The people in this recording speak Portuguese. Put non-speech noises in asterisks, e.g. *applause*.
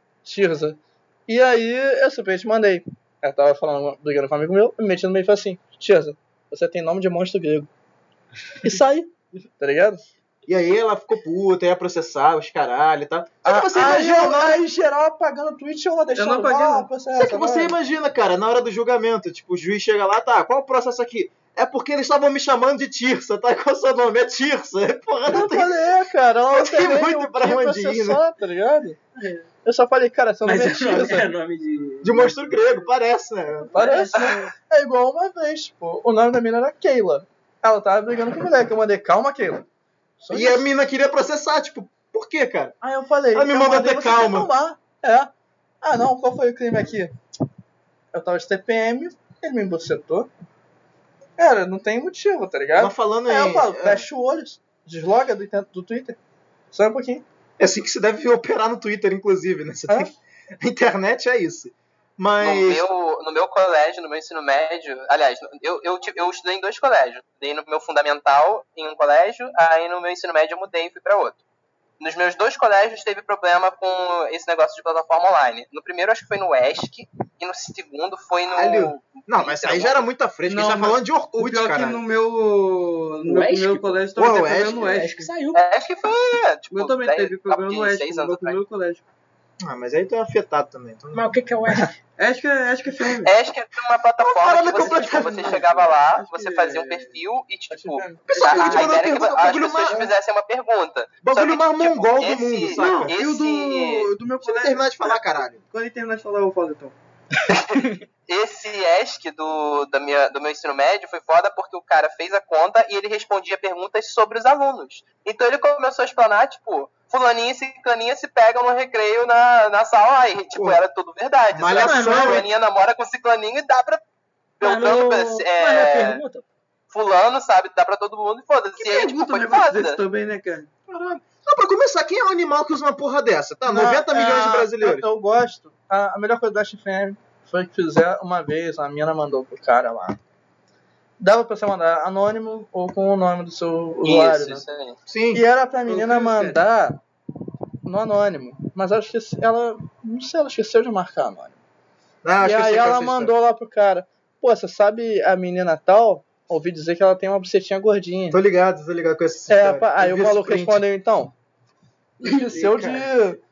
Tirza. E aí eu simplesmente mandei. Ela tava falando, brigando com um amigo meu, eu me meti no meio e falei assim, Tirza, você tem nome de monstro grego. E saí, tá ligado? E aí ela ficou puta, ia processar os caralho e tal. Só que Ah, você aí, imagina, eu- aí geral apagando o Twitch, eu lá deixando não apaguei, lá, não. processa, Só É que você vai. imagina, cara, na hora do julgamento, tipo, o juiz chega lá, tá, qual o processo aqui? É porque eles estavam me chamando de Tirsa, tá? *laughs* Qual o seu nome? É Tirsa. Porra, Eu não tem... falei, é, cara, ela Tem também muito não pra quer onde ir, processar, tá ligado? Eu só falei, cara, seu nome Mas é é nome, Tirza. é nome de. De um monstro grego, parece, né? Parece, né? É igual uma vez, pô. O nome da menina era Keila. Ela tava brigando com o moleque. Eu mandei, calma, Keila. Só E isso. a mina queria processar, tipo, por quê, cara? Aí eu falei, Ela Ah, me eu mandou mandei ter você calma. se acalmar. É. Ah, não, qual foi o crime aqui? Eu tava de TPM, ele me embucetou. Cara, não tem motivo, tá Tá ligado? falando Aí eu em... falo, é, fecha o olho, desloga do, inter- do Twitter. Só um pouquinho. É assim que se deve operar no Twitter, inclusive, né? Você Hã? tem... A internet é isso. No Mas... meu, no meu colégio, no meu ensino médio, aliás, eu, eu, tive- eu estudei em dois colégios. Estudei no meu fundamental em um colégio, aí no meu ensino médio eu mudei e fui para outro. Nos meus dois colégios teve problema com esse negócio de plataforma online. No primeiro acho que foi no ESC, e no segundo foi no. Caralho. Não, mas aí já era muito à frente, que a gente Não, tá mas falando de O Orkut, pior é que cara. no meu, no O meu ESC, primeiro pô. colégio Ué, também o teve problema ESC, no Acho ESC. que saiu. É, acho que foi. O Tipo, meu também 10, teve problema no 16 ESC, no anos meu atrás. primeiro colégio. Ah, mas aí tu é afetado também. Então... Mas o que, que é o *laughs* Ask? Acho que é, acho que é filme. Ask era uma Uma plataforma parada que você, tipo, completamente você chegava lá, Acho você que- é. fazia um perfil e, tipo, Acho que- Pessoal, a, eu vou te a mandar ideia era que pergunta, as bagulho pessoas mais- fizessem uma pergunta. Bagulho Só mais que, tipo, mongol do esse- mundo, saca? Não, é e Esse- o do, do meu Deixa eu colega. terminar de falar, caralho. Quando ele terminar de falar, eu falo então. Esse ESC do, da minha, do meu ensino médio foi foda porque o cara fez a conta e ele respondia perguntas sobre os alunos. Então ele começou a explanar, tipo, fulaninha e ciclaninha se pegam no recreio na, na sala. E, tipo, Pô, é era tudo verdade. malhação, sabe? hein? Fulaninha namora com ciclaninho e dá pra... Mas Beltrano, não- mas não é é, pergunta? fulano, sabe? Dá pra todo mundo e foda-se. E aí, tipo, Pergunta um foi negócio desse foda. também, né, cara? Caralho. Não, pra começar, quem é o animal que usa uma porra dessa? Tá, Não, 90 milhões de é, brasileiros. Eu, eu gosto. A, a melhor coisa do Ash FM foi que fizeram uma vez, a mina mandou pro cara lá. Dava pra você mandar anônimo ou com o nome do seu usuário, Isso, né? isso aí. Sim. E era pra Eu menina fiz, mandar no anônimo. Mas ela esqueceu, ela, não sei, ela esqueceu de marcar anônimo. Ah, acho e que eu sei qual é aí ela essa história. mandou lá pro cara, pô, você sabe a menina tal? Ouvi dizer que ela tem uma bucetinha gordinha. Tô ligado, tô ligado com essa É, história. pá, aí Eu o vi esse maluco print. respondeu então. Esqueceu de.